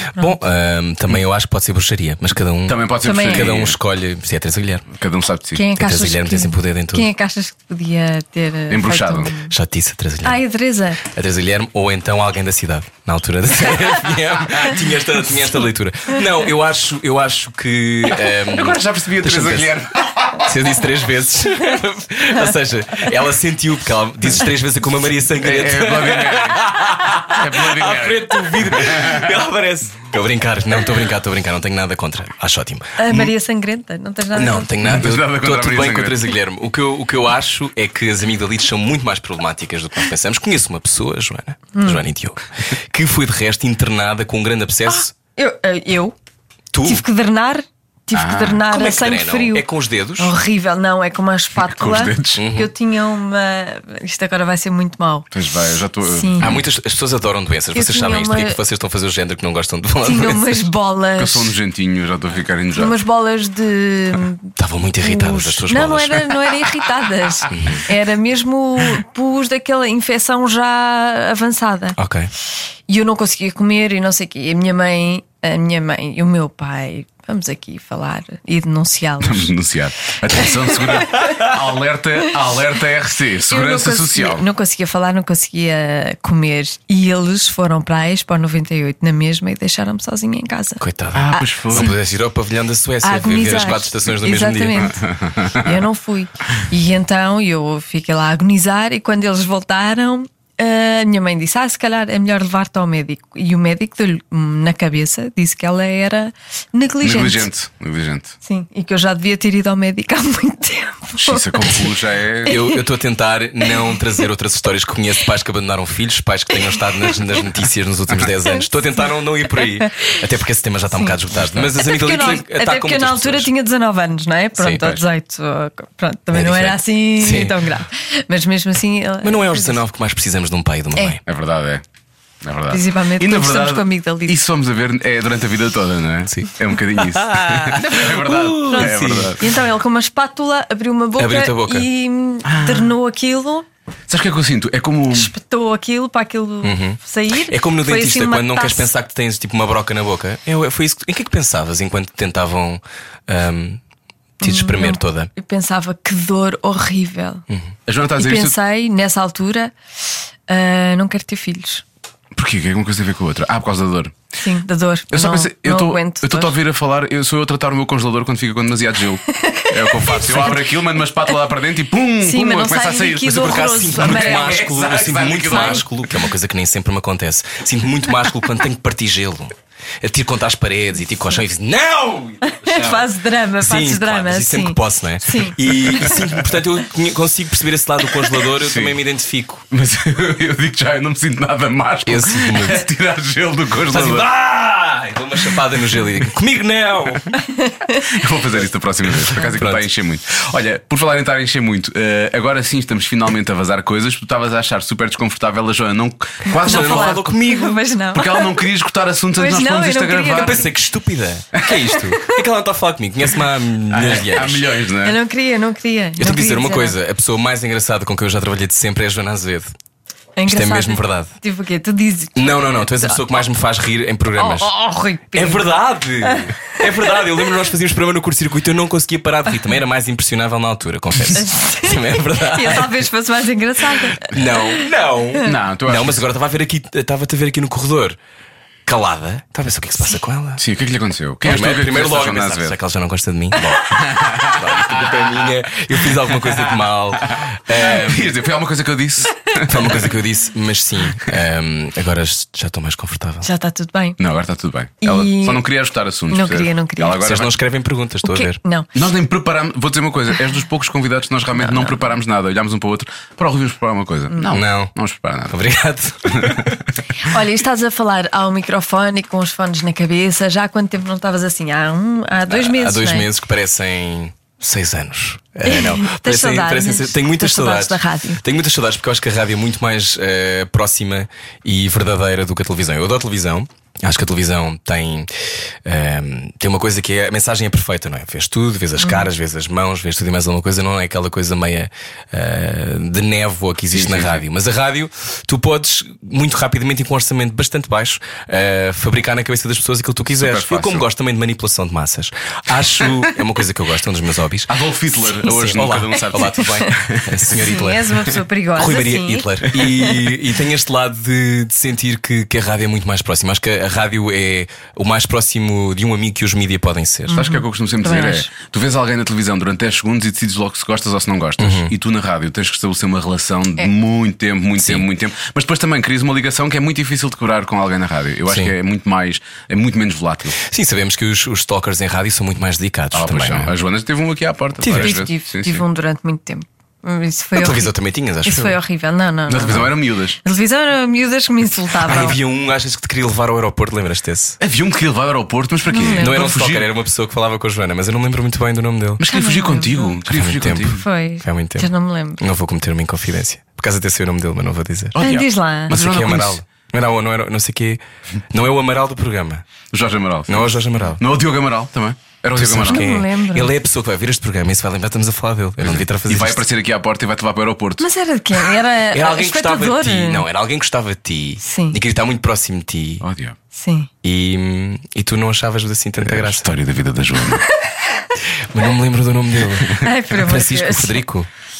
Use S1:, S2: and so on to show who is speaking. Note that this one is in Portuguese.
S1: Bom, ahm, também eu acho que pode ser bruxaria, mas cada um,
S2: Também pode ser
S3: Também é.
S2: bruxaria.
S1: cada um escolhe. Se é a Teresa Guilherme,
S2: Cada um sabe de si.
S3: Quem é que
S1: Tem
S3: achas
S1: Teresa Guilherme tem
S3: que,
S1: sempre poder em tudo.
S3: quem é que achas que podia ter. eh,
S2: Embruxado.
S3: feito um-
S1: já te disse a Teresa Guilherme.
S3: Ah, é a Teresa.
S1: A Teresa Guilherme ou então alguém da cidade, na altura da CFM, tinha esta, tinha esta leitura. Não, eu acho, eu acho que.
S3: é?
S1: ahm,
S2: Agora já percebi a
S1: deixa-me
S2: Teresa
S1: pensar.
S2: Guilherme.
S1: Se eu disse três vezes, ou seja, ela sentiu, porque ela disse três vezes como a
S2: É,
S1: Maria
S2: é
S1: Sangrenta.
S2: Bloody Mary. É Bloody
S1: à
S2: Mary.
S1: frente do vidro. Ela aparece. Estou a brincar, não, estou a brincar, estou a brincar, não tenho nada contra. Acho ótimo.
S3: A Maria Sangrenta, não tens nada a
S1: Hum? Não,
S3: ver.
S1: tenho nada.
S2: tens nada
S1: eu- Estou
S2: contra a
S1: tudo
S2: Maria
S1: bem com
S2: Sangrenta.
S1: a Teresa Guilherme. O que, eu, o que eu acho é que as amigdalites são muito mais problemáticas do que nós pensamos. Conheço uma pessoa, Joana,
S2: Hum.
S1: Joana e Diogo, que foi de resto internada com um grande abscesso.
S2: Ah,
S3: Eu, eh, eu
S1: tu?
S3: tive que drenar, tive que drenar
S1: Como é
S3: a
S1: que
S3: sangue
S1: drenam?
S3: frio.
S1: É com os dedos?
S3: Horrível, não, é com uma espátula.
S2: Com os dedos. Uhum.
S3: Eu tinha uma. Isto agora vai ser muito mau.
S2: Pois vai, eu já estou.
S3: Sim.
S1: Há muitas. As pessoas adoram doenças.
S3: Eu
S1: Vocês
S3: tinha
S1: sabem isto.
S3: uma-
S1: Porquê que vocês estão a fazer o género que não gostam de falar de
S3: Tinha
S1: doenças?
S3: umas bolas.
S2: Eu sou um nojentinho, já estou a ficar
S3: Tinha
S2: enojado.
S3: umas bolas de.
S1: Estavam muito Tá irritadas
S3: pus.
S1: as tuas
S3: não, é
S1: bolas. Uhum.
S3: Não, era, não era irritadas. era mesmo pus daquela infecção já avançada.
S1: Ok.
S3: E eu não conseguia comer e não sei o quê. E a minha mãe, a minha mãe e o meu pai, vamos aqui falar e
S2: Vamos
S1: Uhum.
S3: denunciá-los.
S2: denunciar. Atenção, segura... alerta, alerta RC,
S3: Eu não
S2: Segurança
S3: conseguia-
S2: Social.
S3: Não conseguia falar, não conseguia comer. E eles foram para a Expo 98 na mesma e deixaram-me sozinha em casa.
S1: Coitada.
S2: Ah, pois foi.
S1: Não pudesse ir ao pavilhão da Suécia
S3: a
S1: ver as
S3: Ah, agonizar.
S1: quatro estações no mesmo dia.
S3: Exatamente. eu não fui. E então eu fiquei lá a agonizar e quando eles voltaram. A minha mãe disse: Ah, se calhar é melhor levar-te ao médico. E o médico deu-lhe hum, na cabeça, disse que ela era negligente.
S2: Negligente, negligente.
S3: Sim, e que eu já devia ter ido ao médico há muito tempo.
S2: Xissa com cu já é.
S1: Eu eu estou a tentar não trazer outras histórias que conheço de pais que abandonaram filhos, pais que tenham estado nas, nas notícias nos últimos 10 anos. Estou a tentar não, não ir por aí. Até porque esse tema já está um bocado esgotado. Mas as
S3: Até porque, eu
S1: amigdalites
S3: não-
S1: atacam
S3: até porque eu na
S1: muitas
S3: altura
S1: pessoas.
S3: tinha 19 anos, não é? Pronto,
S1: pois.
S3: aos 18, pronto, também
S1: É
S3: não era
S1: diferente.
S3: assim
S1: Sim.
S3: tão grave. Mas mesmo assim.
S1: Mas não é aos 19 que mais precisamos de um pai e de uma
S3: É.
S1: mãe.
S2: É verdade, é. É verdade.
S3: Principalmente quando estamos com amigdalite.
S2: Isso somos a ver é durante a vida toda, não é?
S1: Sim.
S2: É um bocadinho isso. é verdade.
S3: Uh,
S2: é
S1: sim.
S2: verdade.
S3: E então ele com uma espátula abriu uma boca,
S1: Abriu-te a boca. Ah.
S3: e hum, ternou aquilo,
S2: Sabes o que é que eu sinto? É como.
S3: espetou aquilo para aquilo sair.
S1: É como no
S3: Foi
S1: dentista,
S3: assim uma
S1: quando não queres
S3: taça.
S1: pensar que tens tipo uma broca na boca. Eu, foi isso que- em que é que pensavas enquanto tentavam ahm,
S3: Hum,
S1: te espremer toda?
S3: Eu pensava que dor horrível.
S1: Uhum.
S2: A Joana está a
S3: E
S2: dizer isto.
S3: pensei, nessa altura, "Ah, não quero ter filhos.
S2: Porquê? O que é que uma coisa tem a ver com a outra? Ah, por causa da dor.
S3: Sim, da dor.
S2: Eu só
S3: não,
S2: pensei, eu
S3: não
S2: estou
S3: aguento.
S2: eu estou a
S3: dor.
S2: ouvir a falar, eu sou eu a tratar o meu congelador quando fica com demasiado gelo. É o que eu faço. Eu abro aquilo, mando uma espátula lá para dentro e pum,
S3: Sim,
S2: pum,
S3: mas não
S2: começa
S3: sai
S2: a sair.
S3: líquido.
S1: Mas eu por acaso
S3: horroroso,
S1: sinto muito
S3: amarelo.
S1: másculo, eu
S2: Exato,
S1: sinto
S2: sai
S1: muito
S2: líquido.
S1: másculo, que é uma coisa que nem sempre me acontece. Sinto muito másculo quando tenho que partir gelo. Atiro contra as paredes e tiro com o chão e diz Não!
S3: Faz drama, fazes
S1: Sim,
S3: drama.
S1: claro, mas isso sempre
S3: sim.
S1: que posso, não é?
S3: Sim.
S1: E, e sinto, portanto, eu conhe- consigo perceber esse lado do congelador, eu
S2: Sim.
S1: também me identifico.
S2: Mas eu digo já, eu não me sinto nada másculo.
S1: Eu sinto muito.
S2: É tirar gelo do
S1: Faz assim,
S2: congelador.
S1: "Ah!" Ai, dou uma chapada no gelo e digo: comigo não!
S2: Eu vou fazer isso da próxima vez, por acaso é que está a encher muito. Olha, por falar em estar a encher muito, eh, agora sim estamos finalmente a vazar coisas. Tu estavas a achar super desconfortável a Joana, não, quase
S1: Não
S2: não,
S1: falar.
S2: falava
S1: falou comigo.
S3: Mas não.
S2: porque ela não queria escutar assuntos antes
S3: Pois
S2: de nós
S3: não,
S2: pôrmos
S3: eu
S2: isto a
S3: não queria.
S2: gravar.
S1: Eu pensei que estúpida. O que é isto? Por que é que ela não está a falar comigo? Conhece-me há milhões de
S2: Há
S1: anos.
S2: milhões, não é?
S3: Eu não queria, não queria.
S1: Eu tenho que dizer uma coisa: a pessoa mais engraçada com quem eu já trabalhei de sempre é a Joana Azevedo.
S3: É
S1: Isto é
S3: engraçado.
S1: mesmo verdade.
S3: Tipo o quê? Tu dizes.
S1: Não, não, não. Tu és a pessoa que mais me faz rir em
S3: Oh,
S1: programas.
S3: oh, oh, Rui
S1: É
S3: Pinto.
S1: verdade! É verdade, eu lembro nós fazíamos programa no curto-circuito e eu não conseguia parar de rir. Também era mais impressionável na altura, confesso. Também é verdade.
S3: Eu talvez fosse mais engraçada.
S1: Não, não.
S2: Não, tu
S1: Não,
S2: achas-
S1: mas agora estava a ver aqui, estava-te a ver aqui no corredor, calada. Estava a ver o que é que se passa com ela.
S2: Sim, o que é que lhe aconteceu? Quem és tu? O que
S1: primeiro,
S2: é que
S1: primeiro
S2: fizeste
S1: logo,
S2: a Joana
S1: mas, ah,
S2: Azevedo?
S1: será que ela já não gosta de mim? Bom, Bom, isto culpa é minha, eu fiz alguma coisa de mal. Ah,
S2: Quer dizer, Eh, Foi alguma coisa que eu disse?
S1: foi uma coisa que eu disse, mas sim, ah, agora já estou mais confortável.
S3: Já está tudo bem.
S2: Não, agora está tudo bem. Ela
S3: E-
S2: só não queria ajustar assuntos.
S3: Não
S2: percebes?
S3: queria, não queria.
S2: Ela agora
S1: Vocês
S2: vai-
S1: não escrevem perguntas, estou a
S3: Que-
S1: ver.
S3: Não.
S2: Nós nem preparámos. Vou dizer uma coisa: és dos poucos convidados que nós realmente não, preparámos nada. Olhámos um para o outro. Para o Rui, vamos preparar uma coisa. Não,
S1: Não.
S2: vamos preparar nada.
S1: Obrigado.
S3: Olha, e estás a falar ao microfone e com os fones na cabeça. Já há quanto tempo não estavas assim? Há, um, há dois meses.
S1: Há dois
S3: não é?
S1: meses que parecem seis anos. Ah, não.
S3: Tens saudades? né?
S1: tenho muitas
S3: Tens saudades da rádio?
S1: Tenho muitas saudades porque eu acho que a rádio é muito mais eh, próxima e verdadeira do que a televisão. Eu adoro a televisão. Acho que a televisão tem, ehm, tem uma coisa que é a mensagem é perfeita, não é? Vês tudo, vês
S3: Uhum.
S1: as caras, vês as mãos, vês tudo e mais alguma coisa, não é aquela coisa meia eh, de névoa que existe
S2: Sim,
S1: na
S2: sim, sim.
S1: rádio. Mas a rádio, tu podes muito rapidamente e com um orçamento bastante baixo eh, fabricar na cabeça das pessoas aquilo que tu quiseres.
S2: Super
S1: Eu,
S2: é
S1: como
S2: fácil.
S1: gosto também de manipulação de massas, acho. é uma coisa que eu gosto, é um dos meus hobbies.
S2: Adolf Hitler, hoje
S1: Sim,
S2: no
S1: olá,
S2: Cada Um Sabe
S1: olá,
S2: de Si.
S1: tudo bem? Senhor
S3: Sim,
S1: Hitler.
S3: és uma pessoa perigosa.
S1: Rui Maria
S3: sim.
S1: Hitler. E, e tem este lado de, de sentir que, que a rádio é muito mais próxima. Acho que a rádio é o mais próximo de um amigo que os mídia podem ser.
S3: Hum.
S2: Sabes o que é que eu costumo sempre
S3: Também
S2: dizer?
S3: acho.
S2: É, tu vês alguém na televisão durante 10 segundos e decides logo se gostas ou se não gostas. E tu na rádio tens que estabelecer uma relação de muito tempo, muito
S1: Sim.
S2: tempo, muito tempo. Mas depois também crias uma ligação que é muito difícil de cobrar com alguém na rádio. Eu acho
S1: Sim.
S2: que é muito mais, é muito menos volátil.
S1: Sim, sabemos que os, os stalkers em rádio são muito mais dedicados
S2: Ah,
S1: também.
S2: pois não.
S1: não é?
S2: A Joana teve um aqui à porta.
S1: Tive,
S2: várias
S3: Tive,
S2: vezes.
S3: tive,
S2: Sim,
S3: tive
S2: sim.
S3: um durante muito tempo. Isso foi
S1: Na
S3: horrível.
S1: televisão também tinhas, acho
S3: Isso
S1: eu.
S3: foi horrível. Não, não.
S2: Na
S3: não,
S2: televisão
S3: não.
S2: eram miúdas.
S3: Na televisão eram miúdas que me insultavam.
S1: Ah, havia um, achas que te queria levar ao aeroporto, lembras-te desse?
S2: Havia um que ia levar ao aeroporto, mas para quê?
S3: Não lembro.
S1: Não
S2: Para
S1: era um
S2: fugir?
S1: stalker, era uma pessoa que falava com a Joana, mas eu não me lembro muito bem do nome dele.
S2: Mas queria
S3: Ah,
S2: fugir
S3: não lembro.
S2: contigo. Queria
S1: há
S2: fugir
S1: muito
S2: contigo.
S1: tempo.
S3: Foi.
S1: um. Foi há muito tempo.
S3: Já não me lembro.
S1: Não vou cometer uma inconfidência. Por acaso até sei o nome dele, mas não vou dizer.
S2: Oh,
S3: Ah,
S2: diabo.
S3: diz lá.
S1: Não sei
S2: Mas
S1: quem é
S2: eu não
S1: Amaral. Não, era o- não, era, não sei quem é. Não é o Amaral do programa.
S2: Jorge Amaral.
S1: Não é o Jorge Amaral.
S2: Não é o Diogo Amaral também. Era o
S1: Tu
S2: Diogo
S1: sabes
S2: Amaral.
S1: quem
S3: Não me
S1: é?
S3: lembro.
S1: Ele é a pessoa que vai ver este programa e se vai lembrar, estamos a falar dele. Eu não devia estar a fazer
S2: E vai
S1: isto.
S2: aparecer aqui à porta e vai te levar para o aeroporto.
S3: Mas era de quem? Era,
S1: Era alguém que gostava
S3: É espectador?
S1: de ti. Não, é? era alguém que gostava de ti
S3: Sim.
S1: e queria estar muito próximo de ti.
S2: Oh, diabo.
S3: Sim.
S1: E, e tu não achavas assim tanta
S2: é A
S1: graça.
S2: história da vida da Joana.
S1: Mas não me lembro do nome dele.
S3: Ai, por amor de
S1: Francisco
S3: Deus.
S1: Frederico.